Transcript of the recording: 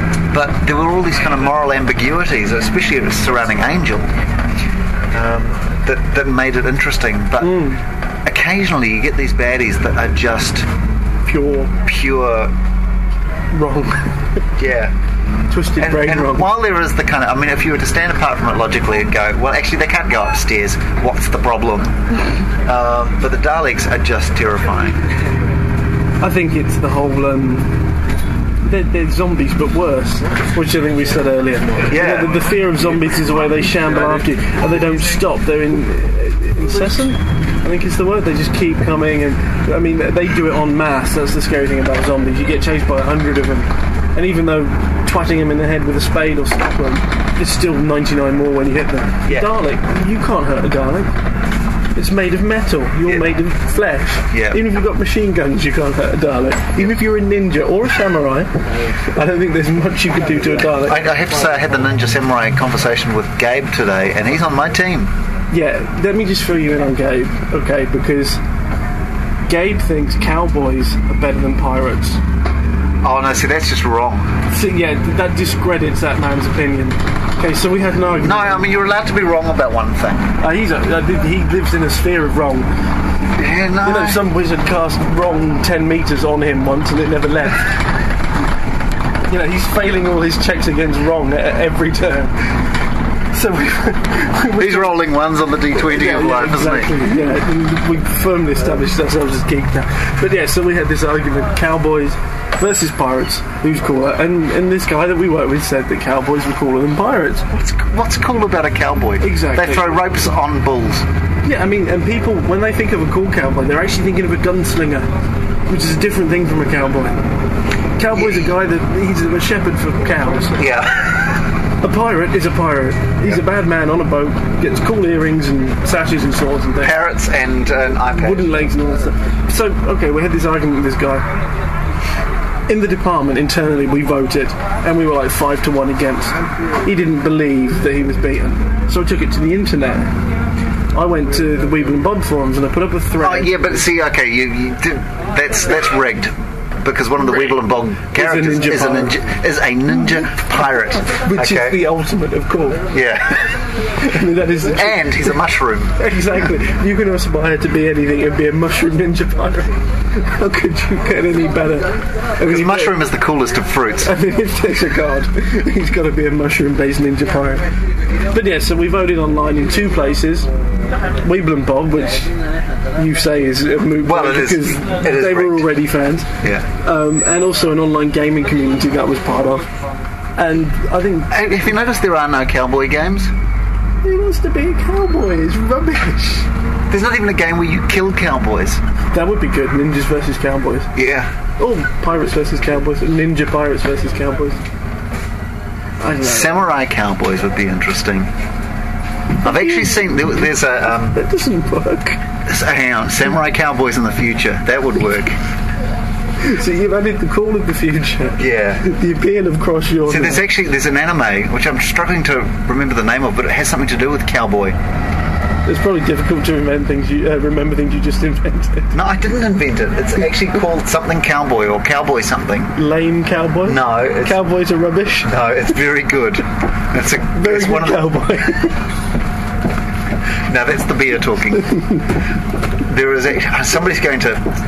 but there were all these kind of moral ambiguities, especially surrounding Angel, um, that that made it interesting. But Mm. occasionally you get these baddies that are just Pure pure, wrong, yeah. twisted And, brain and wrong. while there is the kind of, I mean, if you were to stand apart from it logically and go, well, actually they can't go upstairs. What's the problem? um, but the Daleks are just terrifying. I think it's the whole. Um, they're, they're zombies, but worse, which I think we said earlier. Yeah. The, the fear of zombies is the way they shamble after you, and they don't stop. They're in, uh, incessant. I think it's the word. They just keep coming, and I mean, they do it en masse. That's the scary thing about zombies. You get chased by a hundred of them, and even though twatting them in the head with a spade or something, there's still 99 more when you hit them. Yeah. Dalek, you can't hurt a Dalek. It's made of metal. You're Yeah. made of flesh. Yeah. Even if you've got machine guns, you can't hurt a Dalek. Even if you're a ninja or a samurai, I don't think there's much you could do to a Dalek. I, I have to say, I had the Ninja Samurai conversation with Gabe today, and he's on my team. yeah, let me just fill you in on Gabe, okay? Because Gabe thinks cowboys are better than pirates. Oh no, see, that's just wrong. So, yeah, th- that discredits that man's opinion. Okay, so we had an argument. No, I mean you're allowed to be wrong about one thing. Uh, he's a, uh, he lives in a sphere of wrong. Yeah, no. You know, some wizard cast wrong 10 metres on him once and it never left. you know, he's failing all his checks against wrong at at every turn. So we, we He's rolling ones on the D20 of life, exactly. isn't Yeah, and we firmly established ourselves as geek now. But yeah, so we had this argument: cowboys versus pirates, who's cooler? And and this guy that we work with said that cowboys were cooler than pirates. he? What's, what's cool about a cowboy? Exactly. They throw ropes on bulls. Yeah, I mean, and people when they think of a cool cowboy, they're actually thinking of a gunslinger, which is a different thing from a cowboy. Cowboy's a guy that he's a shepherd for cows. Yeah. A pirate is a pirate. He's a bad man on a boat, gets cool earrings and sashes and swords and things. Parrots and an iPad. wooden legs and all that stuff. So, okay, we had this argument with this guy. In the department, internally, we voted, and we were like five to one against. He didn't believe that he was beaten. So I took it to the internet. I went to the Weeble and Bob forums and I put up a thread. Oh, yeah, but see, okay, you, you did, that's that's rigged because one of the Weevil and Bog characters ninja is a pirate. ninja, is a ninja pirate. Which okay. is the ultimate of cool. yeah, I mean, that is the truth. and he's a mushroom. Exactly. You can aspire to be anything and be a mushroom ninja pirate. How could you get any better? I mean, The you- mushroom is the coolest of fruits. I mean, if there's a god, he's got to be a mushroom-based ninja pirate. But yeah, so we voted online in two places. Weeble and Bob, which you say is a moot Well, point it is- because it is they were rigged. already fans. Yeah. Um, and also an online gaming community that was part of. And I think And Have you noticed there are no cowboy games? who wants to be a cowboy? It's rubbish. There's not even a game where you kill cowboys. That would be good. Ninjas versus cowboys. Yeah. Oh, pirates versus cowboys. Ninja pirates versus cowboys. I don't know. Samurai cowboys would be interesting. I've actually seen there- there's a um, that doesn't work. s- hang on, samurai cowboys in the future. That would work. So you've added the call of the future. Yeah. The appeal of cross your So there's actually there's an anime which I'm struggling to remember the name of, but it has something to do with cowboy. It's probably difficult to remember things you uh, remember things you just invented. No, I didn't invent it. It's actually called something cowboy or cowboy something. Lame cowboy. No, it's, Cowboys are rubbish. no, it's very good. It's a Very it's good one of the cowboy. No, that's the beer talking. there is a, somebody's going to